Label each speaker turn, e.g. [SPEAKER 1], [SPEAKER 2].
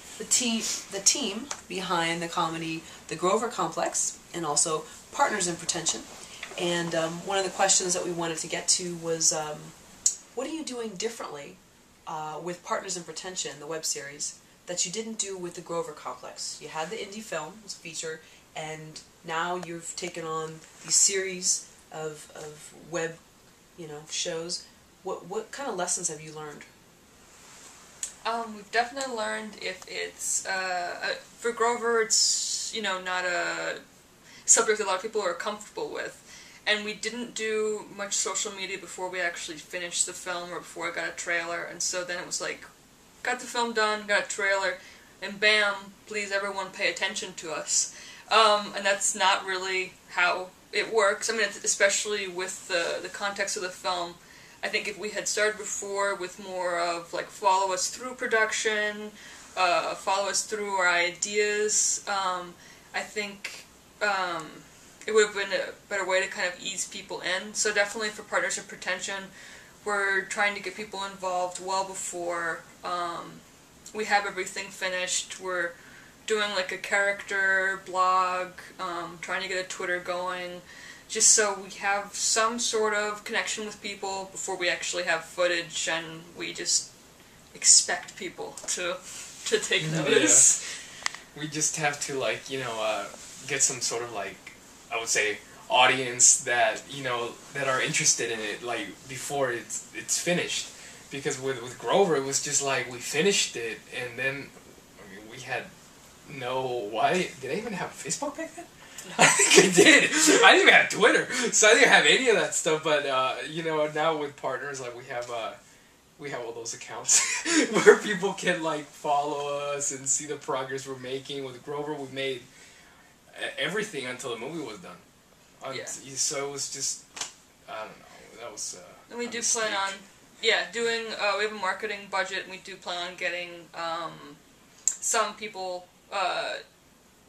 [SPEAKER 1] the team, the team behind the comedy The Grover Complex, and also Partners in Pretension. And um, one of the questions that we wanted to get to was, um, what are you doing differently uh, with Partners in Pretension, the web series, that you didn't do with the Grover Complex? You had the indie film, it was a feature, and now you've taken on the series of, of web, you know, shows. What what kind of lessons have you learned?
[SPEAKER 2] Um, we've definitely learned if it's uh, uh, for Grover, it's you know not a subject a lot of people are comfortable with, and we didn't do much social media before we actually finished the film or before I got a trailer, and so then it was like, got the film done, got a trailer, and bam, please everyone pay attention to us. Um, and that's not really how it works. I mean, especially with the, the context of the film. I think if we had started before with more of like follow us through production, uh, follow us through our ideas, um, I think um, it would have been a better way to kind of ease people in. So definitely for partnership Pretension, we're trying to get people involved well before um, we have everything finished. We're doing like a character blog, um, trying to get a Twitter going, just so we have some sort of connection with people before we actually have footage, and we just expect people to to take notice.
[SPEAKER 3] Yeah. We just have to like you know uh, get some sort of like I would say audience that you know that are interested in it like before it's it's finished because with with Grover it was just like we finished it and then I mean, we had no, why? Did I even have Facebook back then? I think I did. I didn't even have Twitter, so I didn't have any of that stuff. But uh, you know, now with partners, like we have, uh, we have all those accounts where people can like follow us and see the progress we're making. With Grover, we made everything until the movie was done.
[SPEAKER 2] Yeah.
[SPEAKER 3] So it was just, I don't know. That was. Uh,
[SPEAKER 2] and we do plan on, yeah, doing. Uh, we have a marketing budget, and we do plan on getting um, some people uh,